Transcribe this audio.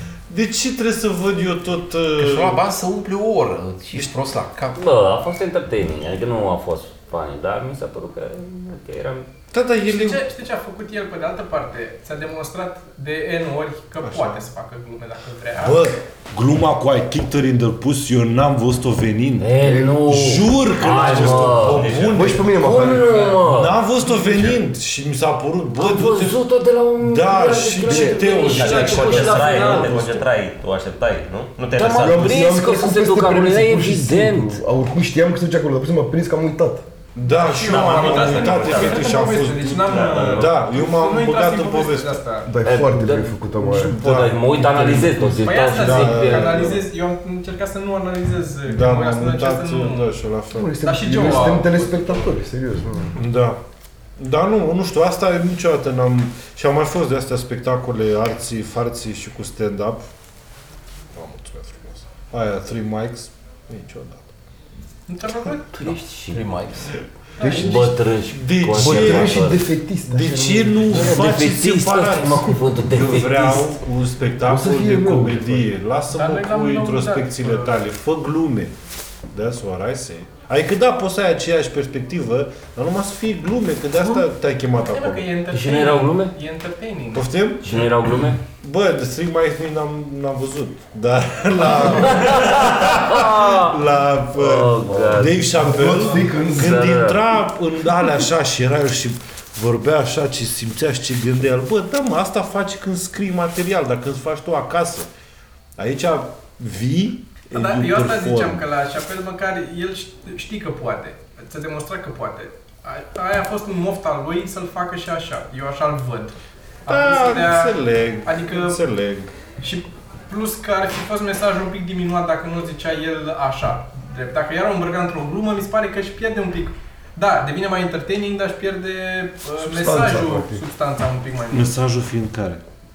De ce trebuie să văd eu tot... Și Deci la Uh... bani să umpli o oră și ești prost la cap. Bă, a fost entertaining, adică nu a fost funny, dar mi s-a părut că ok, eram... Da, da, el Știi e... ce, știi ce a făcut el pe de altă parte? Ți-a demonstrat de N ori că Așa. poate să facă glume dacă vrea. Bă, gluma cu I kicked her in the puss, eu n-am văzut-o venind. E, nu! Jur că Hai, n-am văzut-o. mă. Pe bune. Bă, și pe mine mă Bă, pare. nu, mă! N-am văzut-o venind și mi s-a părut, Da, bă, Am du-te... văzut-o de la un... Da, miliard de și kilometri ce te de uiți? și ce a Deci, Și făcut ce și Deci la trai, final. nu te trai, tu așteptai, nu? Nu te-ai Dar lăsat. m-am Eu am- prins eu am că o să trecut se peste ducă acolo, premise, era pur și evident. simplu. Oricum știam că se duce acolo, dar pur și simplu m-a prins că am uitat. Da, și eu N-am am avut asta uitat niciodată. efectiv și am fost... Deci n-am... Da, eu să nu m-am intrați băgat în poveste. astea. Dar e Eh, foarte da. bine făcută, mă. Bă, Da. dar mă uit, analizez tot. Deci, zi, Păi stau asta și zic, zic, că eh, analizez, eu am încercat să nu analizez. că Da, mă m-am uitam la mutat, aceasta, nu- da, și eu la fel. Bă, suntem- Dar și Joe noi a Suntem avut- telespectatori, serios. mă. Da. Dar nu, nu știu, asta e niciodată n-am... Și am mai fost de astea spectacole arții, farții și cu stand-up. Vă mulțumesc frumos. Aia, three mics, niciodată. Nu te-am făcut? Tu ești și Remakes. ești bătrâși. De Bă, Ce? tu ești și conservatori. defetist. De ce nu faceți Defetist, separat? ăsta mă cuvântul, Eu defetist. vreau un O spectacol să fie de meu, comedie. Dar Lasă-mă noi l-am cu inaugurat. introspecțiile tale. Fă glume. Da, That's what I say. Adică da, poți să ai aceeași perspectivă, dar numai să fie glume, că de asta te-ai chemat Hai, mă, acolo. că e entertaining. Și nu erau glume? E entertaining. Poftim? Și nu erau glume? Bă, de Street Mice nici n-am, n-am văzut, dar la, la uh, Oh, God. Dave Chappelle, când Da, da. intra în alea așa și era el și vorbea așa ce simțea și ce gândea el, bă, da mă, asta faci când scrii material, dar când faci tu acasă. Aici vii, Da, Dar eu asta perform. ziceam că la Chapel măcar el ști- știi că poate. Ți-a demonstrat că poate. A- Aia a fost un moft al lui să-l facă și așa. Eu așa-l văd. A vrut Da, să dea- înțeleg, Adică înțeleg. și plus că ar fi fost mesajul un pic diminuat dacă nu zicea el așa. Drept. Dacă iar o îmbrăca într-o glumă, mi se pare că își pierde un pic. Da, devine mai entertaining, dar își pierde uh, Substanța, mesajul, practic. substanța un pic mai mult. Mesajul fiind care?